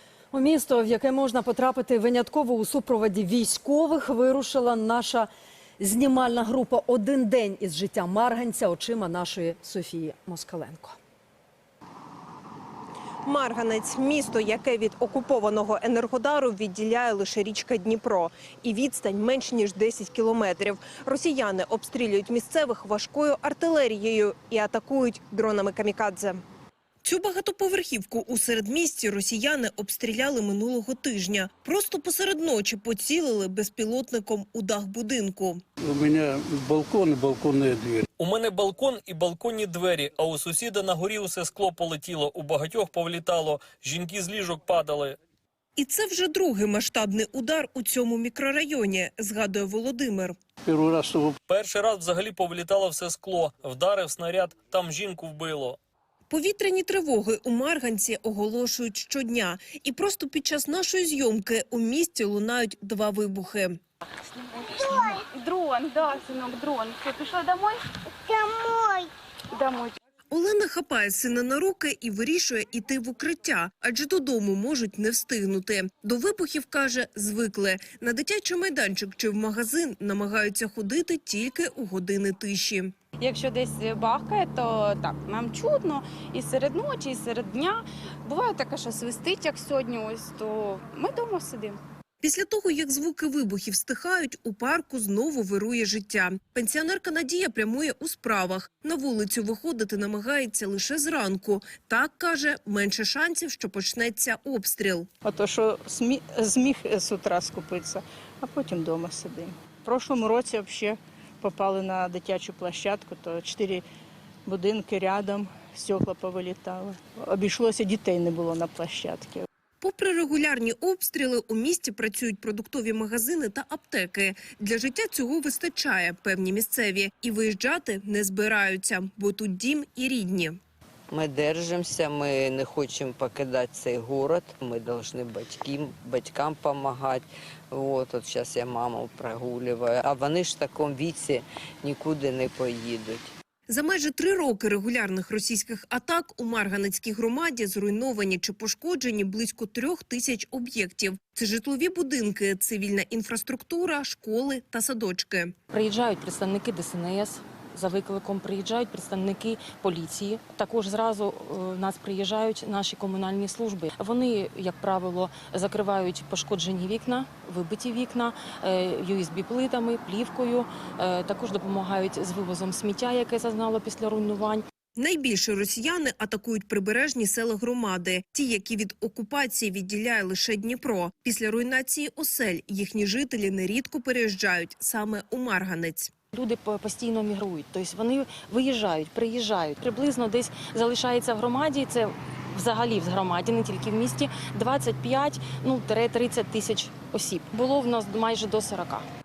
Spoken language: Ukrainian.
У місто, в яке можна потрапити винятково у супроводі військових, вирушила наша знімальна група «Один день із життя Марганця» очима нашої Софії Москаленко. Марганець місто, яке від окупованого енергодару відділяє лише річка Дніпро, і відстань менш ніж 10 кілометрів. Росіяни обстрілюють місцевих важкою артилерією і атакують дронами камікадзе. Цю багатоповерхівку у середмісті росіяни обстріляли минулого тижня. Просто посеред ночі поцілили безпілотником у дах будинку. У меня балкон и балконная дверь. У мене балкон і балконні двері, а у сусіда на горі усе скло полетіло, у багатьох повлітало, жінки з ліжок падали. І це вже другий масштабний удар у цьому мікрорайоні, згадує Володимир. Первый Перший раз взагалі повлітало все скло, вдарив снаряд, там жінку вбило. Повітряні тривоги у Марганці оголошують щодня. І просто під час нашої зйомки у місті лунають два вибухи. Дрон, да, сынок, дрон. Все, пришла домой? Домой. Домой. Олена хапає сина на руки і вирішує іти в укриття, адже додому можуть не встигнути. До вибухів, каже, звикли. На дитячий майданчик чи в магазин намагаються ходити тільки у години тиші. Якщо десь бахкає, то так, нам чутно і серед ночі, і серед дня. Буває таке, що свистить, як сьогодні, ось, то ми вдома сидимо. Після того, як звуки вибухів стихають, у парку знову вирує життя. Пенсіонерка Надія прямує у справах. На вулицю виходити намагається лише зранку. Так, каже, менше шансів, що почнеться обстріл. А то, що зміг з утра скупитися, а потім вдома сидимо. В прошлому році взагалі попали на дитячу площадку, то чотири будинки рядом, стекла повилітали. Обійшлося, дітей не було на площадці. Попри регулярні обстріли, у місті працюють продуктові магазини та аптеки. Для життя цього вистачає, певні місцеві. І виїжджати не збираються, бо тут дім і рідні. Ми держимося, ми не хочемо покидати цей город. Ми повинні батькам, батькам допомагати. От, от зараз я маму прогулюю. А вони ж в такому віці нікуди не поїдуть. За майже три роки регулярних російських атак у Марганецькій громаді зруйновані чи пошкоджені близько трьох тисяч об'єктів. Це житлові будинки, цивільна інфраструктура, школи та садочки. Приїжджають представники ДСНС. За викликом приїжджають представники поліції. Також зразу е, нас приїжджають наші комунальні служби. Вони, як правило, закривають пошкоджені вікна, вибиті вікна е, USB-плитами, плівкою. Е, Також допомагають з вивозом сміття, яке зазнало після руйнувань. Найбільше росіяни атакують прибережні села громади, ті, які від окупації відділяє лише Дніпро. Після руйнації осель їхні жителі нерідко переїжджають саме у Марганець. Люди по- постійно мігрують, тобто вони виїжджають, приїжджають. Приблизно десь залишається в громаді. Це взагалі в громаді, не тільки в місті. 25, ну 30 тисяч осіб. Було в нас майже до 40.